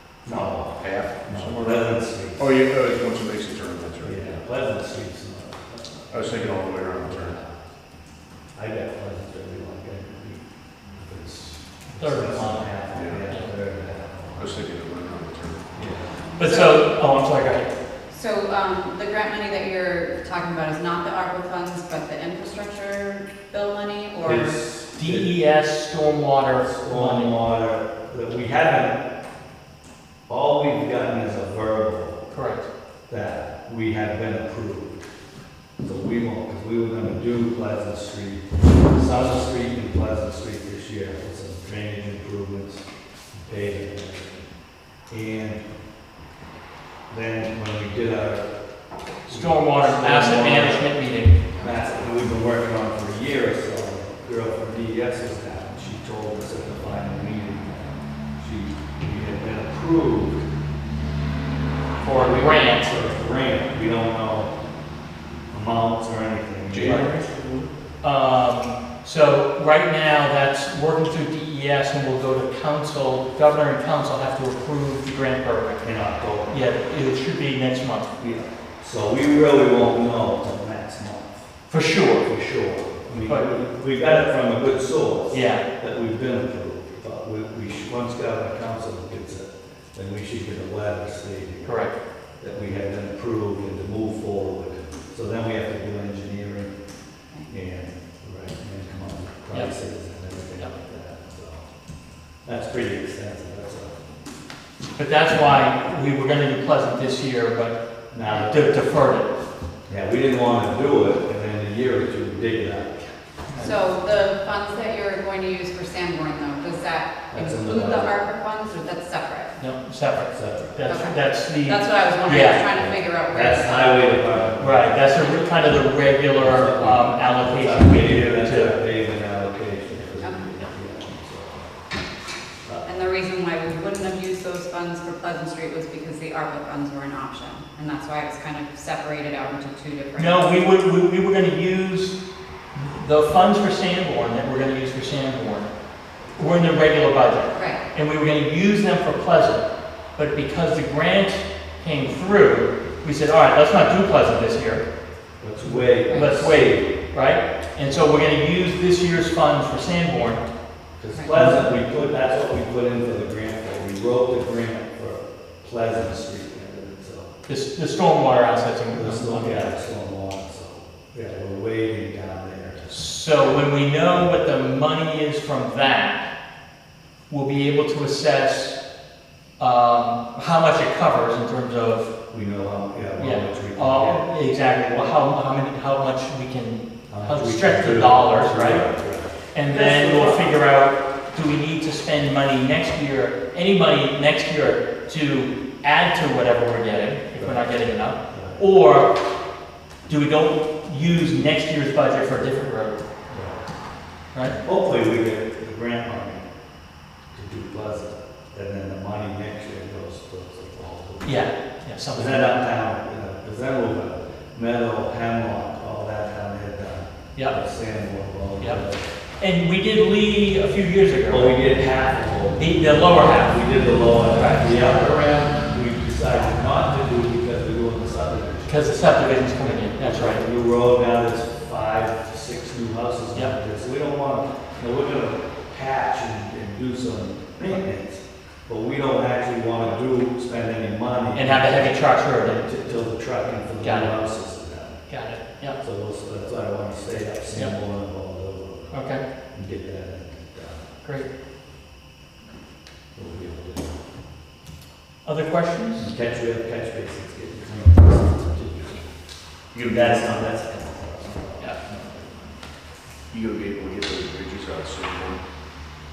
No, Half, no, somewhere around. Pleasant Street. Oh, yeah, oh, it's once it makes a turn, that's right. Yeah, Pleasant Street's not. I was thinking all the way around the turn. I got Pleasant Street, we want to get, we, it's. Third it's mile. half, Yeah, Yeah. third I half. was thinking it went around the turn. Yeah. But so, oh, I'm sorry, go ahead. So um, the grant money that you're talking about is not the ARPA funds, but the infrastructure bill money, or? It's- DES E stormwater money. Stormwater, that we haven't, all we've gotten is a verbal Correct. that we have been approved. So we won't, because we were gonna do Pleasant Street, South Street and Pleasant Street this year, with some drainage improvements, paving. And then when we did our Stormwater asset Stormwater. management meeting. master that we've been working on for a year or so, a girl from E DES was down, and she told us at the final meeting that she, we had been approved For a grant. for a grant, we don't know amounts or anything. Um, so right now, that's working through DES and we'll go to council, governor and council have to approve the grant program. In October. Yeah, it should be next month, Yeah. So we really won't know until next month, for sure. for sure. I mean, But- we got it from a good source. Yeah, That we've been approved, but we, we, should- once government council gets it, then we should get a letter stating correct. that we have been approved and to move forward. So then we have to do engineering and, right, and come up with Yep. prices and everything Yep. like that, so. That's pretty extensive, that's a, But that's why we were gonna do Pleasant this year, but now, de- deferred yeah, we didn't want to do it, and then a year or two, we dig it up. So the funds that you're going to use for Sanborn though, does that That's in the include the budget. ARPA funds, or that's separate? it. No, separate. So, That's, Okay. that's the, That's what I was wondering, I was Yeah. trying to figure out where. That's highway department. right, that's the, kind of the regular um, allocation That's we what do That's to. our payment allocation. for the- Okay. yeah, so. Uh, And the reason why we wouldn't have used those funds for Pleasant Street was because the ARPA funds were an option. And that's why it was kind of separated out into two different. No, we would, we, we were gonna use the funds for Sanborn that we're gonna use for Sanborn. We're in the regular budget, Right, and we were gonna use them for Pleasant, but because the grant came through, we said, all right, let's not do Pleasant this year, Let's wait. let's wait, right? And so we're gonna use this year's funds for Sanborn, Because Pleasant, we put, that's what we put into the grant, for. we wrote the grant for Pleasant Street, and so, this, the stormwater assets. and- let's look at it so long, so, yeah, we're waiting down there. So when we know what the money is from that, we'll be able to assess um, how much it covers in terms of, We know how, yeah, Yeah. how much we can uh, exactly, well, how, how many, how much we can, get. how much we can stretch the do. dollars, right? right. And then we'll figure out, do we need to spend money next year, any money next year to add to whatever we're getting, if we're not getting enough? Right. Or do we don't use next year's budget for a different road, Right. right? Hopefully, we get the grant money to do Pleasant, and then the money next year goes towards the whole. Yeah, yeah, Is something. that uptown, you know, is that over, metal, hemlock, all that down there, down. Yeah, Sandwood, all Yep. that. and we did Lee a few years Well, ago. we did half of them. The, the lower half. We did the lower half. Right. The upper end, we decided not to do because we were in the subdivision. Because the subdivision's coming in, that's right. New road, now there's five, six new houses out Yep. there. So we don't want, you know, we're gonna patch and, and do some maintenance, but we don't actually wanna do, spend any money. And have a heavy trucks road in. Till the trucking for the new Got it. houses and that. Got it, yeah, So we'll- so that's why I wanna stay up Sanborn and all over okay, and get that done. great. We'll be able to do. Other questions? Catch, we have catch basins getting cleaned. You, that's not, that's. Yeah. You gonna be able to get those bridges out soon? huh?